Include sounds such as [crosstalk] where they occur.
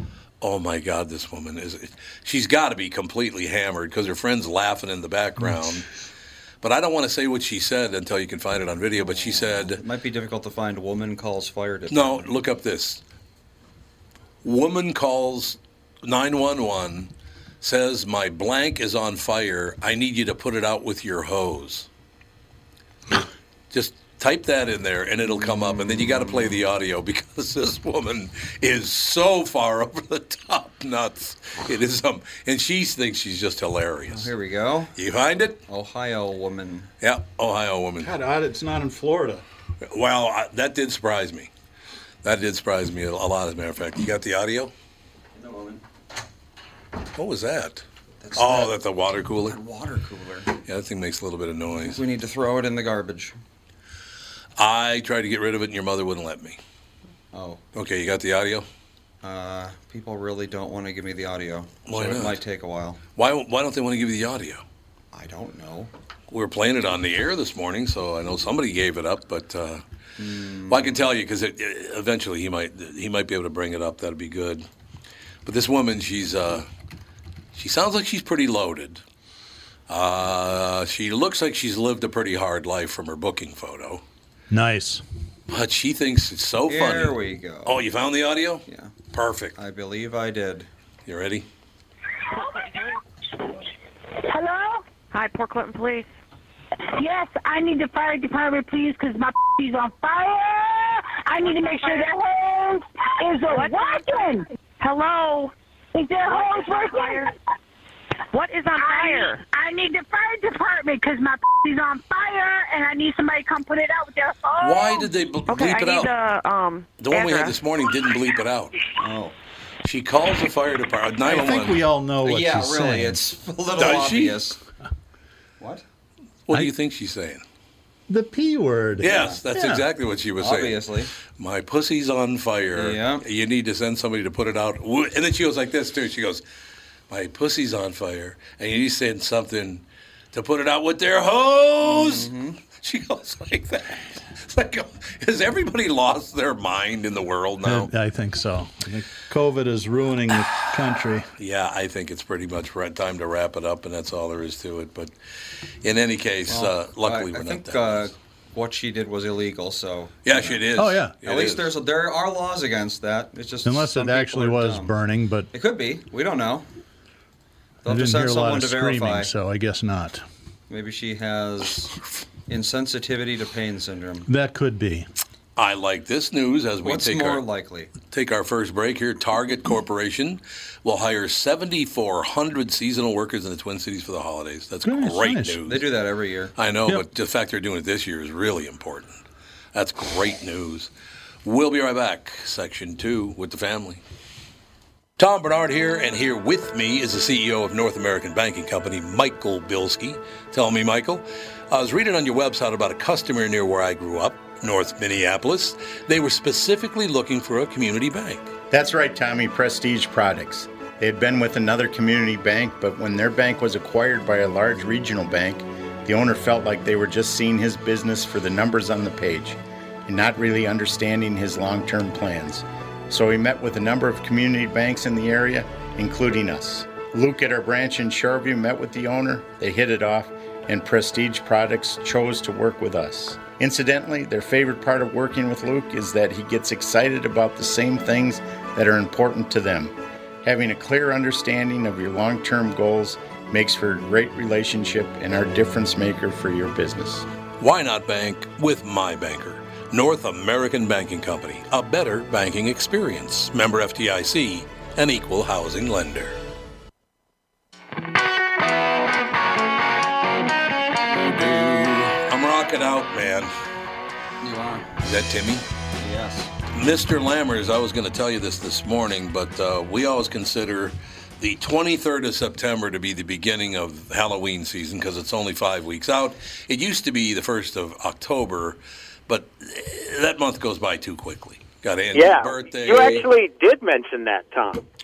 Oh my God, this woman is. She's got to be completely hammered because her friend's laughing in the background. But I don't want to say what she said until you can find it on video. But she said. It might be difficult to find woman calls fire No, department. look up this. Woman calls 911, says, My blank is on fire. I need you to put it out with your hose. Just Type that in there, and it'll come up, and then you got to play the audio [laughs] because this woman is so far [laughs] over the top nuts. It is um, and she thinks she's just hilarious. Oh, Here we go. You find it? Ohio woman. Yeah, Ohio woman. God, odd it's not in Florida. Well, I, that did surprise me. That did surprise me a lot, as a matter of fact. You got the audio? No woman. What was that? That's oh, that- that's a water cooler. Water cooler. Yeah, that thing makes a little bit of noise. We need to throw it in the garbage. I tried to get rid of it, and your mother wouldn't let me. Oh, Okay, you got the audio? uh, people really don't want to give me the audio. Why so not? It might take a while. Why, why don't they want to give you the audio? I don't know. We were playing it on the air this morning, so I know somebody gave it up, but uh, well, I can tell you because eventually he might he might be able to bring it up. That'd be good. But this woman, she's uh, she sounds like she's pretty loaded. Uh, she looks like she's lived a pretty hard life from her booking photo, Nice. but she thinks it's so funny. Here we go. Oh, you found the audio? Yeah. Perfect. I believe I did. You ready? Hello? Hi, Port Clinton Police. Yes, I need the fire department, please, because my [laughs] is on fire. I need to make sure that hose is working. Hello. Is that hose What is on fire? working? What is on fire? I need, I need the fire department because my [laughs] is on fire, and I need somebody to come put it out with their hose. Why did they bl- Okay, bleep I it need out? the um. the one we had address. this morning didn't bleep it out. Oh. She calls the fire department. I 911. think we all know what yeah, she's really. saying. It's a little Does she? obvious. What? what do you think she's saying? the P word. Yes, that's Yeah. exactly what she was saying. Obviously. My pussy's on fire. Yeah. You need to send somebody to put it out. Wo- And then she goes like this too. She goes, "My pussy's on fire, and you need to send something to put it out with their hose." Mm-hmm. She goes [laughs] like that. It's like, has everybody lost their mind in the world [laughs] now? I I think so. I think COVID is ruining the country. Yeah, I think it's pretty much ra- time to wrap it up, and that's all there is to it. But in any case, uh, luckily I, we're I not think that. uh, what she did was illegal, so. yeah, she is. Oh, yeah. It At least is. there's there are laws against that. It's just Unless some it people actually are was dumb. burning, but It could be. We don't know. They'll I have to didn't send hear a lot someone of to screaming, verify. so I guess not. Maybe she has [laughs] insensitivity to pain syndrome. That could be. I like this news as we What's take more our likely? take our first break here. Target Corporation will hire 7,400 seasonal workers in the Twin Cities for the holidays. That's Goodness, great nice. news. They do that every year. I know, Yep. but the fact they're doing it this year is really important. That's great news. We'll be right back. Section two with the family. Tom Bernard here, and here with me is the CEO of North American Banking Company, Michael Bilski. Tell me, Michael, I was reading on your website about a customer near where I grew up, North Minneapolis. They were specifically looking for a community bank. That's right, Tommy, Prestige Products. They had been with another community bank, but when their bank was acquired by a large regional bank, the owner felt like they were just seeing his business for the numbers on the page and not really understanding his long term plans. So he met with a number of community banks in the area, including us. Luke at our branch in Shoreview met with the owner, they hit it off, and Prestige Products chose to work with us. Incidentally, their favorite part of working with Luke is that he gets excited about the same things that are important to them. Having a clear understanding of your long term goals makes for a great relationship and are a difference maker for your business. Why not bank with my banker? North American Banking Company, a better banking experience. Member FDIC, an equal housing lender. I'm rocking out, man. You are. Is that Timmy? Yes. Mr. Lammers, I was going to tell you this this morning, but uh, we always consider the 23rd of September to be the beginning of Halloween season because it's only five weeks out. It used to be the 1st of October, but eh, that month goes by too quickly. Got Andy's Yeah. birthday. You actually did mention that, Tom.